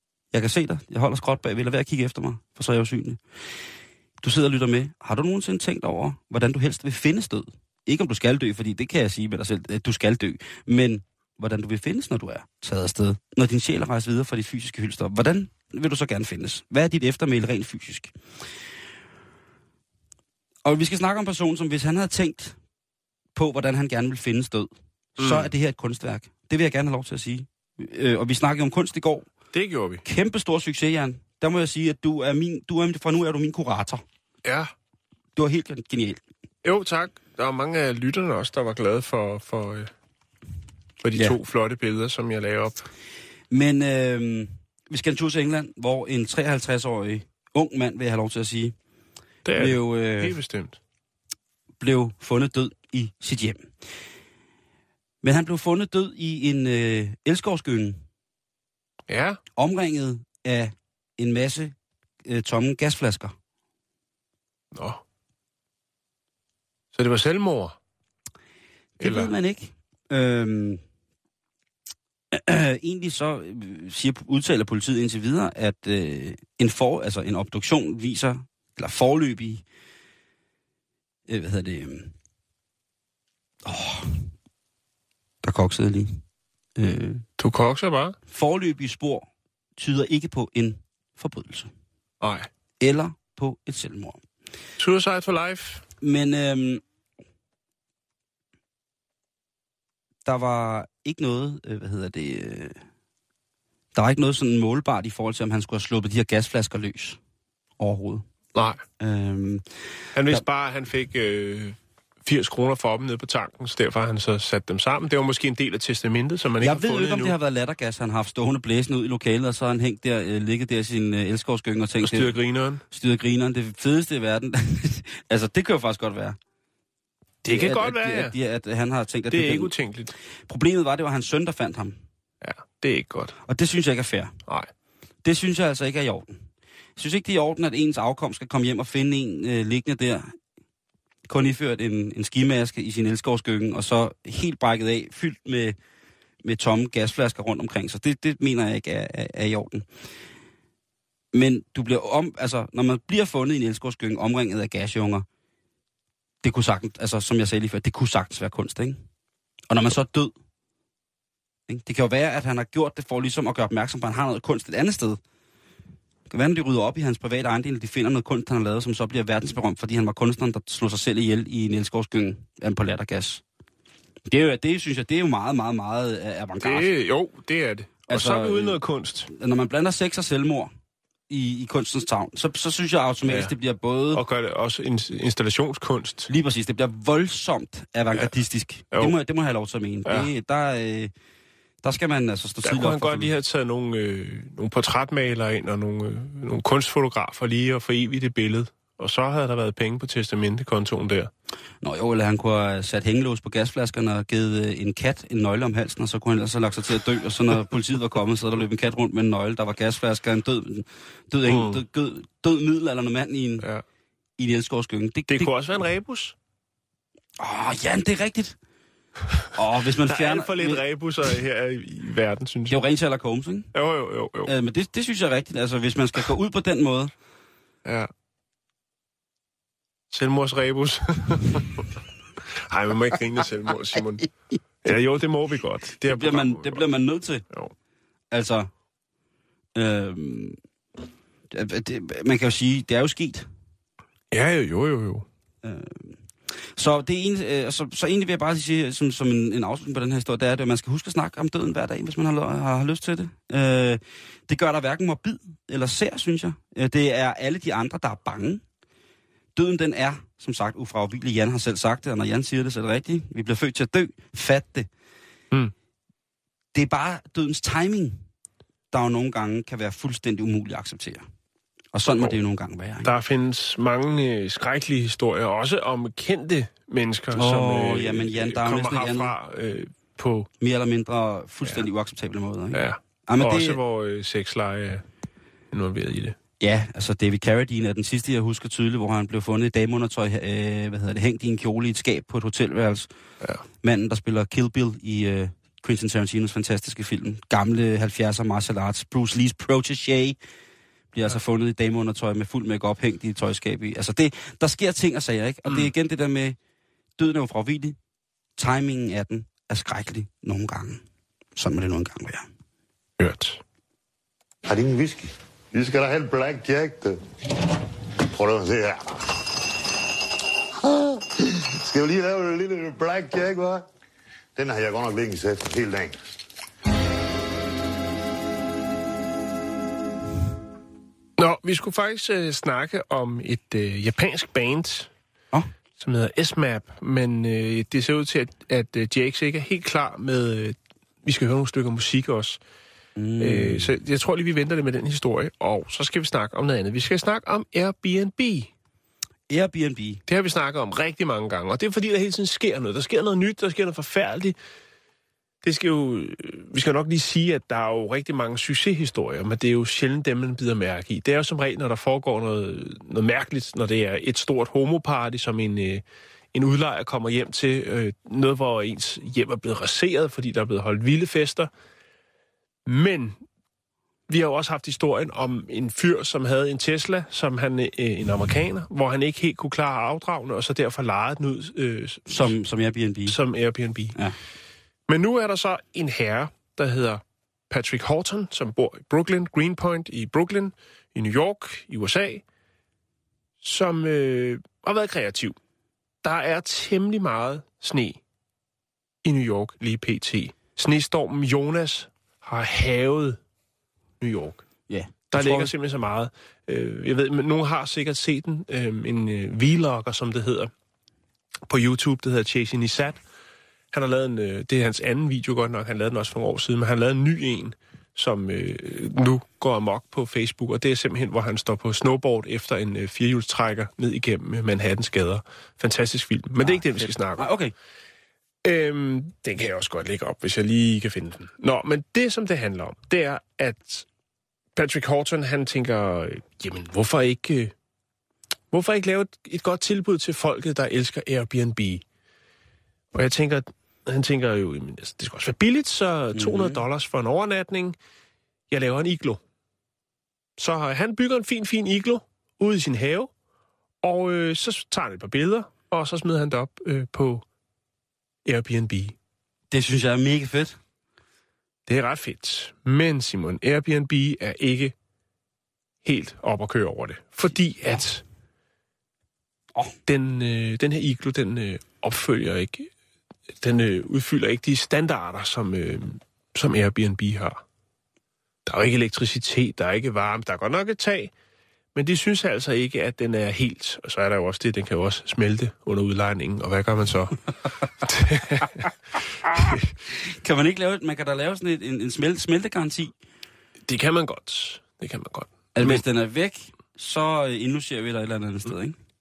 Jeg kan se dig. Jeg holder skråt bagved. Lad være at kigge efter mig, for så er jeg usynlig. Du sidder og lytter med. Har du nogensinde tænkt over, hvordan du helst vil finde død? Ikke om du skal dø, fordi det kan jeg sige med dig selv, at du skal dø. Men hvordan du vil findes, når du er taget afsted. Når din sjæl er rejst videre fra dit fysiske hylster. Hvordan vil du så gerne findes? Hvad er dit eftermæle rent fysisk? Og vi skal snakke om en person, som hvis han havde tænkt på, hvordan han gerne vil findes død, mm. så er det her et kunstværk. Det vil jeg gerne have lov til at sige. Øh, og vi snakkede om kunst i går. Det gjorde vi. Kæmpe stor succes, Jan. Der må jeg sige, at du er min, du er, fra nu er du min kurator. Ja. Du var helt genial. Jo, tak. Der var mange af lytterne også, der var glade for, for, øh, for de Ja. to flotte billeder, som jeg lagde op. Men øh, vi skal en tur til England, hvor en 53-årig ung mand, vil jeg have lov til at sige, Det er det. blev, øh, Helt bestemt. blev fundet død i sit hjem. Men han blev fundet død i en øh, elskovsgynge, Ja, omringet af en masse øh, tomme gasflasker. nå. Så det var selvmord? Det Eller? ved man ikke. Øhm, egentlig så øh, siger, udtaler politiet indtil videre, at øh, en, for, altså en obduktion viser, eller forløbig, øh, hvad hedder det, øh, åh, der koksede lige. Øh, Du kokser bare? forløbige spor tyder ikke på en forbrydelse, Nej. eller på et selvmord. Suicide for life? Men øhm, der var ikke noget, øh, hvad hedder det, øh, der var ikke noget sådan målbart i forhold til, om han skulle have sluppet de her gasflasker løs overhovedet. Nej. Øhm, Han vidste bare, at han fik øh, 80 kroner for dem nede på tanken, så derfor har han så sat dem sammen. Det var måske en del af testamentet, som man ikke jeg har ved jo fundet ikke, om endnu. det har været lattergas, han har haft stående blæsende ud i lokalet, og så har han hængt der, øh, ligget der i sin øh, elskovsgynge og tænkt, Og styrer grineren. styret grineren, det fedeste i verden. altså, det kan jo faktisk godt være. Det kan at, godt at, være, at, ja. at, at, han har tænkt, at Det er ikke utænkeligt. Problemet var, at det var hans søn, der fandt ham. Ja, det er ikke godt. Og det synes jeg ikke er fair. Nej. Det synes jeg altså ikke er i orden. Jeg synes ikke, det er i orden, at ens afkom skal komme hjem og finde en øh, liggende der, kun iført en, en skimaske i sin elskovskøkken, og så helt brækket af, fyldt med, med tomme gasflasker rundt omkring. Så det, det mener jeg ikke er, er, er i orden. Men du bliver om, altså, når man bliver fundet i en elskovskøkken omringet af gasjunger, det kunne sagtens, altså som jeg sagde lige før, det kunne sagtens være kunst, ikke? Og når man så er død, ikke? det kan jo være, at han har gjort det for ligesom at gøre opmærksom på, at han har noget kunst et andet sted. Kan være, at de rydder op i hans private ejendel, de finder noget kunst, han har lavet, som så bliver verdensberømt, fordi han var kunstneren, der slog sig selv ihjel i Niels Gårdsgyngen på lattergas. Det, er jo, det synes jeg, det er jo meget, meget, meget øh, avantgarde. Det, jo, det er det. Og Altså, så er vi ude øh, noget kunst. Når man blander sex og selvmord i, i kunstens tavn, så, så synes jeg automatisk, Ja. det bliver både... Og gør det også in- installationskunst. Lige præcis, det bliver voldsomt avantgardistisk. Ja. Jo. Det, må, det må jeg have lov til at mene. Ja. Det, der, øh, der skal man altså stå Der tidligt kunne op han godt lige have taget nogle, øh, nogle portrætmalere ind og nogle, øh, nogle kunstfotografer lige og for evigt det billede. Og så havde der været penge på testamentekontoen der. Nå jo, eller han kunne have sat hængelås på gasflaskerne og givet øh, en kat en nøgle om halsen, og så kunne han ellers have lagt sig til at dø, og så når politiet var kommet, så der løb en kat rundt med en nøgle, der var gasflasker, en død, død, Mm. død, død, død middelalderende mand i en, Ja. i en elskovsgynge. Det, Det, det, kunne også være en rebus. Åh, Jan, det er rigtigt. Åh, hvis man Der er fjerner... alt for lidt rebusser her i, verden, synes Det er jeg. jo rent Sherlock Holmes, ikke? Jo, jo, jo. jo. Ja. men det, det synes jeg er rigtigt. Altså, hvis man skal gå ud på den måde, Ja. Selvmordsrebus. Nej, man må ikke grine af selvmord, Simon. Ja, jo, det må vi godt. Det, det bliver, man, det bliver man nødt til. Jo. Altså, øhm, det, man kan jo sige, det er jo sket. Ja, jo, jo, jo, jo. Så, det er en, øh, så, så egentlig vil jeg bare sige, som, som en, en afslutning på den her historie, det er, at man skal huske at snakke om døden hver dag, hvis man har, har, har lyst til det. Øh, det gør der hverken morbid eller sær, synes jeg. Øh, det er alle de andre, der er bange. Døden, den er, som sagt, ufravigelig. Jan har selv sagt det, og når Jan siger det, så er det rigtigt. Vi bliver født til at dø. Fat det. Mm. Det er bare dødens timing, der jo nogle gange kan være fuldstændig umuligt at acceptere. Og sådan må det jo nogle gange være. Ikke? Der findes mange øh, skrækkelige historier, også om kendte mennesker, Åh, som øh, jamen, Jan, der er kommer herfra øh, på... Mere eller mindre fuldstændig ja. uacceptable måder. Ikke? Ja, Ja, men og også det, hvor øh, sexleje er involveret i det. ja, altså David Carradine er den sidste, jeg husker tydeligt, hvor han blev fundet i dameundertøj, øh, hvad hedder det, hængt i en kjole i et skab på et hotelværelse. Ja. Manden, der spiller Kill Bill i øh, Quentin Tarantinos fantastiske film. Gamle 70'er martial arts. Bruce Lees protégé bliver ja. altså fundet i dameundertøj med fuld makeup hængt i et tøjskab i. Altså det, der sker ting og sager, ikke? Og mm. det er igen det der med, døden er jo fravillig. Timingen af den er skrækkelig nogle gange. Sådan må det nogle gange være. Hørt. Har de ingen whisky? Vi skal da have en Black Jack, du. Prøv at se her. Skal vi lige lave en lille Black Jack, hva'? Den har jeg godt nok liggende sæt hele dagen. Nå, vi skulle faktisk øh, snakke om et øh, japansk band, Åh. som hedder S-Map, men øh, det ser ud til, at, at øh, JX ikke er helt klar med... Øh, vi skal høre nogle stykker musik også. Mm. Øh, så jeg tror lige, vi venter det med den historie, og så skal vi snakke om noget andet. Vi skal snakke om Airbnb. Airbnb. Det har vi snakket om rigtig mange gange, og det er fordi, der hele tiden sker noget. Der sker noget nyt, der sker noget forfærdeligt. Det skal jo, øh, vi skal nok lige sige, at der er jo rigtig mange succeshistorier, men det er jo sjældent dem, man bider mærke i. Det er jo som regel, når der foregår noget, noget mærkeligt, når det er et stort homoparty, som en, øh, en udlejer kommer hjem til. Øh, noget, hvor ens hjem er blevet raseret, fordi der er blevet holdt vilde fester. Men vi har jo også haft historien om en fyr, som havde en Tesla, som han øh, en amerikaner, hvor han ikke helt kunne klare afdragene, og så derfor lejede den ud øh, Som, som Airbnb. som Airbnb. Ja. Men nu er der så en herre, der hedder Patrick Horton, som bor i Brooklyn, Greenpoint i Brooklyn, i New York, i USA, som øh, har været kreativ. Der er temmelig meget sne i New York lige pt. Snestormen Jonas har havet New York. Ja. Der Jeg ligger tror, simpelthen så meget. Øh, jeg ved, men nogen har sikkert set den. Øh, en øh, vlogger, som det hedder, på YouTube, det hedder Chasing Isat. Han har lavet en, øh, det er hans anden video godt nok, han lavede den også for nogle år siden, men han har lavet en ny en, som øh, nu går amok på Facebook, og det er simpelthen, hvor han står på snowboard efter en øh, firehjulstrækker ned igennem Manhattans gader. Fantastisk film, men det er ikke det, vi skal snakke om. Ah, okay. Øhm, den kan jeg også godt lægge op, hvis jeg lige kan finde den. Nå, men det, som det handler om, det er, at Patrick Horton, han tænker, øh, jamen, hvorfor ikke, øh, hvorfor ikke lave et, et godt tilbud til folket, der elsker Airbnb? Og jeg tænker, han tænker jo, jamen, altså, det skal også være billigt, så 200 mm-hmm. dollars for en overnatning. Jeg laver en iglo. Så han bygger en fin, fin iglo ude i sin have, og øh, så tager han et par billeder, og så smider han det op øh, på Airbnb. Det synes jeg er mega fedt. Det er ret fedt. Men Simon, Airbnb er ikke helt op at køre over det. Fordi at den, øh, den her iglo, den øh, opfølger ikke, den øh, udfylder ikke de standarder, som, øh, som Airbnb har. Der er jo ikke elektricitet, der er ikke varme, der er godt nok et tag, men de synes altså ikke, at den er helt. Og så er der jo også det, den kan jo også smelte under udlejningen, og hvad gør man så? Kan man ikke lave, man kan da lave sådan et, en, en smelt, smeltegaranti. det kan man godt. Det kan man godt. Altså, Men- hvis den er væk, så øh, indlogerer vi dig et eller andet sted, ikke?